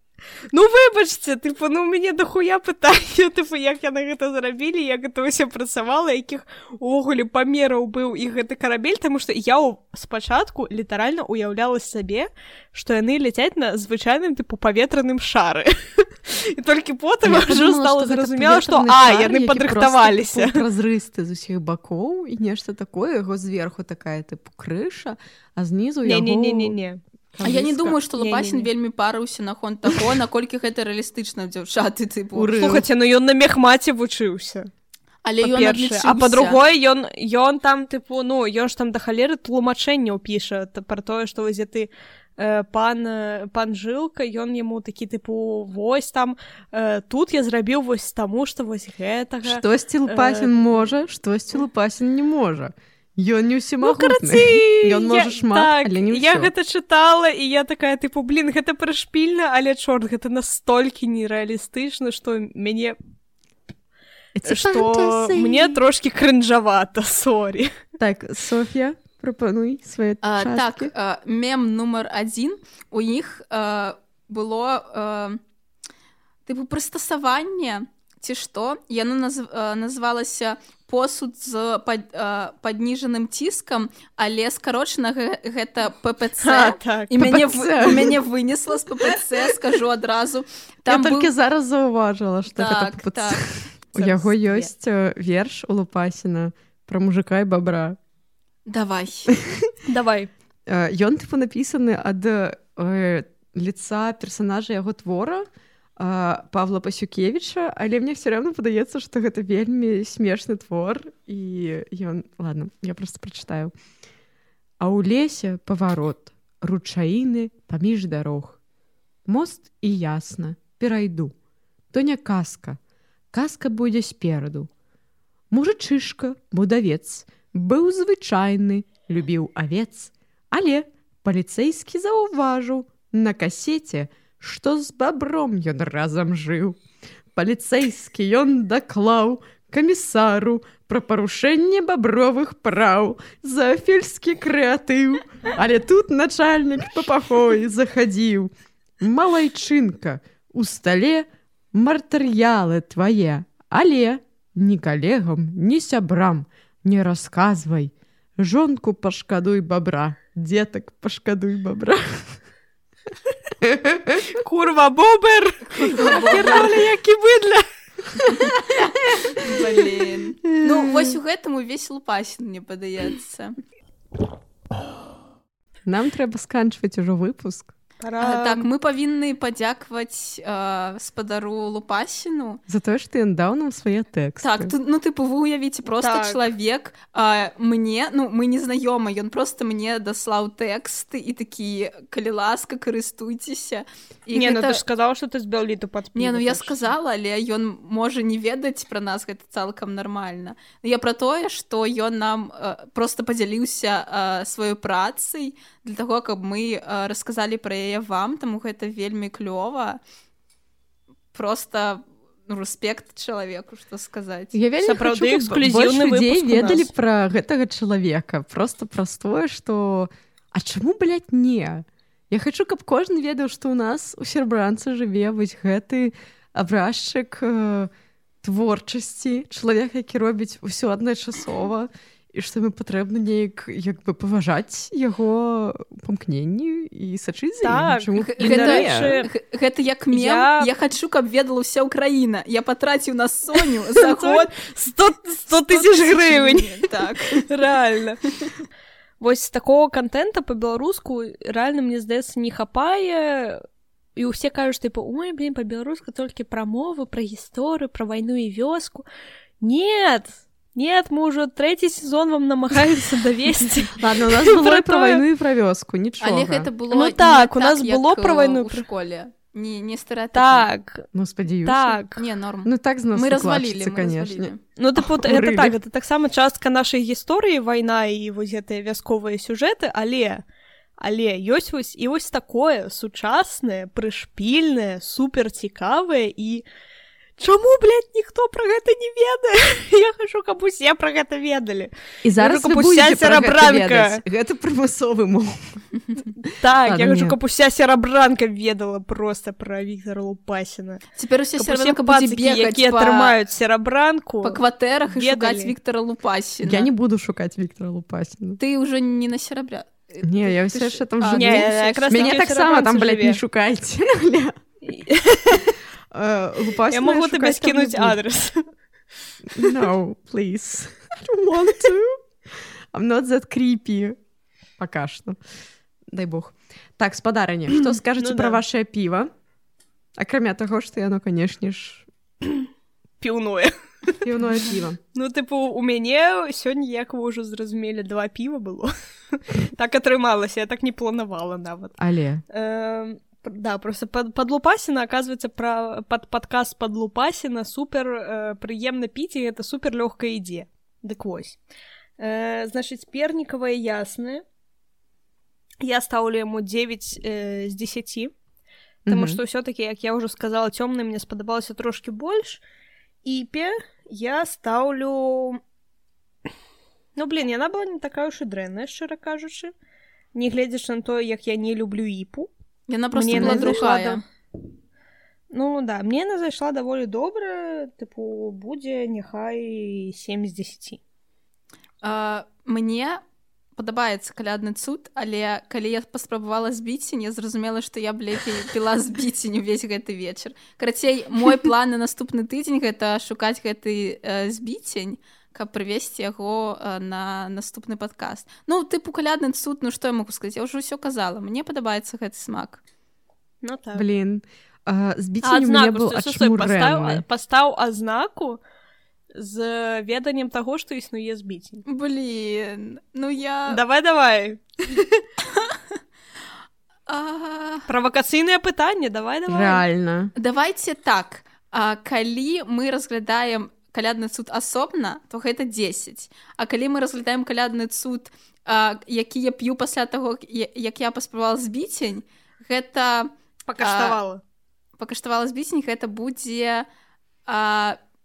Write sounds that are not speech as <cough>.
Ну выбачце тыпу ну <laughs> у мяне дохуя пытанняў тыпу як яны гэта зрабілі як гэта ўсё працавала якіх увогуле памераў быў і гэты карабель таму што я ў- спачатку літаральна уяўляла сабе што яны ляцяць на звычайным тыпу паветраным шары і толькі потым ўжо стала зразумела што а яны падрыхтаваліся празрысты з усіх бакоў і нешта такое яго зверху такая тыпу крыша а знізу не не не не не А я не думаю што лапасін вельмі парыўся наконт таго наколькі гэта рэалістычна дзяўчаты тыпу Урыў. слухаце ну ён на мехмаце вучыўся але ён а па-другое ён ён там тыпу ну ён ж там да халеры тлумачэнняў піша пра тое што вось ты э, пан э, пан жылка ён яму такі тыпу вось там э, тут я зрабіў вось таму што вось гэтага штосьці лупасін можа штосьці лупасін не можа <laughs> Ён не ўсім Ну, карацей, Ён можа я- шмат, так, але не я ўсё. гэта чытала і я такая тыпу блин гэта прышпільна але чорт гэта настолькі нерэалістычна што мяне што мне трошки крынжавата сорі так Соф'я прапануй свае А, так а, мем нумар адзін. У іх а, было а, тыпу прыстасаванне ці што? Яно наз, а, называлася посуд з пад, а, падніжаным ціскам але скарочана гэ- гэта ППЦ А, так і мяне мяне вынесла з ППЦ скажу адразу Я там толькі быў... зараз заўважыла што гэта так, так. у яго ёсць э, верш у лупасіна пра мужика і бабра давай. <laughs> Давай. Э, ён тыпу напісаны ад э, лица персонажа яго твора э, Павла пасюкевича але мне все равно падаецца што гэта вельмі смешны твор і ён ладно я просто прачытаю а ў лесе паварот ручаіны паміж дарог мост і ясна перайду. То не казка казка будзе спераду мужычышка будавец быў звычайны любіў авец але Паліцэйскі заўважыў на касеце, што з бабром ён разам жыў. Паліцэйскі ён даклаў камісару пра парушэнне бабровых праў за фельскі крэатыў, Але тут начальнік па пахоі захадзіў. Малайчынка, у стале матэрыялы твае, але ні калегам, ні сябрам не расказвай. Жонку пашкадуй бабра, дзетак пашкадуй бабра. Курва бобер які быдля. Блін. Ну вось у гэтым увесь лупасін мне падаецца. Нам трэба сканчваць ужо выпуск. А, так мы павінны падзякаваць э, спадару лупасіну За тое, што ён даў нам свае тэксты. так тут ну тыпу вы уявіце просто Так. чалавек а, мне ну мы не знаёмы ён просто мне даслаў тэксты і такі калі ласка карыстуйцеся і Не ну гэта- ты ж сказаў што ты з бяліту пад Не, ну я сказала, але ён можа не ведаць пра нас гэта цалкам нармальна. Ну, Я пра тое, што ён нам э, просто падзяліўся э, сваёй працай для таго, каб мы э, расказалі пра яе вам, таму гэта вельмі клёва. Просто ну, рэспект чалавеку, што сказаць. Я вельмі Сапраўды эксклюзіўны людзей ведалі пра гэтага чалавека. Просто праз тое што А чаму блядь, не? Я хочу каб кожны ведаў што ў нас у сербранцы жыве вось гэты абразчык э, творчасці. Чалавек які робіць усё адначасова. і што мы патрэбна неяк як бы паважаць яго памкненні і сачыць за ім. Так, Чаму і гэта- Гэта як мем Я- я... хачу, каб ведала ўся ўкраіна. Я патраціў на соню <laughs> за год 100 100 тысяч гривень. Так. реально вось такого контента по-беларуску реально мне здаецца не хапае і усе кажуць типа ой блин по-беларуску толькі пра мову пра гісторыю пра вайну і вёску нет нет мы ўжо трэці сезон вам намагаемся давесці <laughs> Ладно, у нас было тое. вайну і пра вёску нічога Але гэта было Ну так, у нас як, было пра э, вайну і ў пра- школе. Не, не стэеатып. так Ну спадзяюся так Не, норм. Ну так з нас мы развалілі, мы конечно. Ну тыпу гэта Урылі. так гэта таксама частка нашай гісторыі вайна і вось гэтыя вясковыя сюжэты але але ёсць вось і вось такое сучаснае прышпільнае супер цікавае і чаму блядь, ніхто пра гэта не ведае <laughs> я хачу каб усе пра гэта ведалі І зараз гэта серабранка. ведаць. гэта прымусовы мов так Ладно, я хачу не. каб уся серабранка ведала просто пра Віктора лупасіна Цяпер усе якія па, трымаюць серабранку па кватэрах і шукаць ведалі. Віктора Лупасіна. я не буду шукаць Віктора лупасіна Ты ўжо не на серабря. не я ўсё яшчэ там мяне таксама там блядь, не шукайце <laughs> <laughs> Э, я могу тебе скінуць адрес. No please. <laughs> I don't want to. I'm not that creepy. Пока что. Дай бог. Так спадарыне што скажаце Ну пра да. вашее піва акрамя таго што яно канешне ж піўное піўное піва Ну, тыпу, у мяне сёння, як вы ўжо зразумелі, два піва было. <laughs> так атрымалася, я так не планавала нават. але Эм, пр- да, просто под, под оказывается, пра, под падказ под Лупасіна супер э, прыемна піць, і гэта супер лёгкая ідзе. Дык вось. Э, значыць, пернікавае яснае. Я стаўлю яму 9 э, з 10. Таму Мгм. што ўсё-такі, як я ўжо сказала, цёмны мне спадабалася трошкі больш. Іпе я стаўлю Ну блин, яна была не такая уж і дрэнная, шчыра кажучы. Не гледзячы на тое, як я не люблю іпу. Яна просто Мне была другая. Ну да, мне яна зайшла даволі добра, тыпу будзе няхай 7 з 10. А, мне падабаецца калядны цуд але калі я паспрабавала збіцень я зразумела што я б лепей піла збіцень увесь гэты вечар карацей мой план на наступны тыдзень гэта шукаць гэты э, збіцень каб прывесці яго э, на наступны падкаст. Ну тыпу калядны цуд ну што я могу сказаць? Я ўжо ўсё казала. Мне падабаецца гэты смак. Ну так. блин стой, пастаў, азнаку з веданнем таго, што існуе збіцень. блин ну я Давай давай. <laughs> А... правакацыйнае пытанне. Давай давай. Реально давайте так. А, калі мы разглядаем калядны цуд асобна то гэта 10 а калі мы разглядаем калядны цуд а, які я п'ю пасля таго як я паспрабавала збіцень гэта пакаштавала. пакаштавала збіцень гэта будзе а,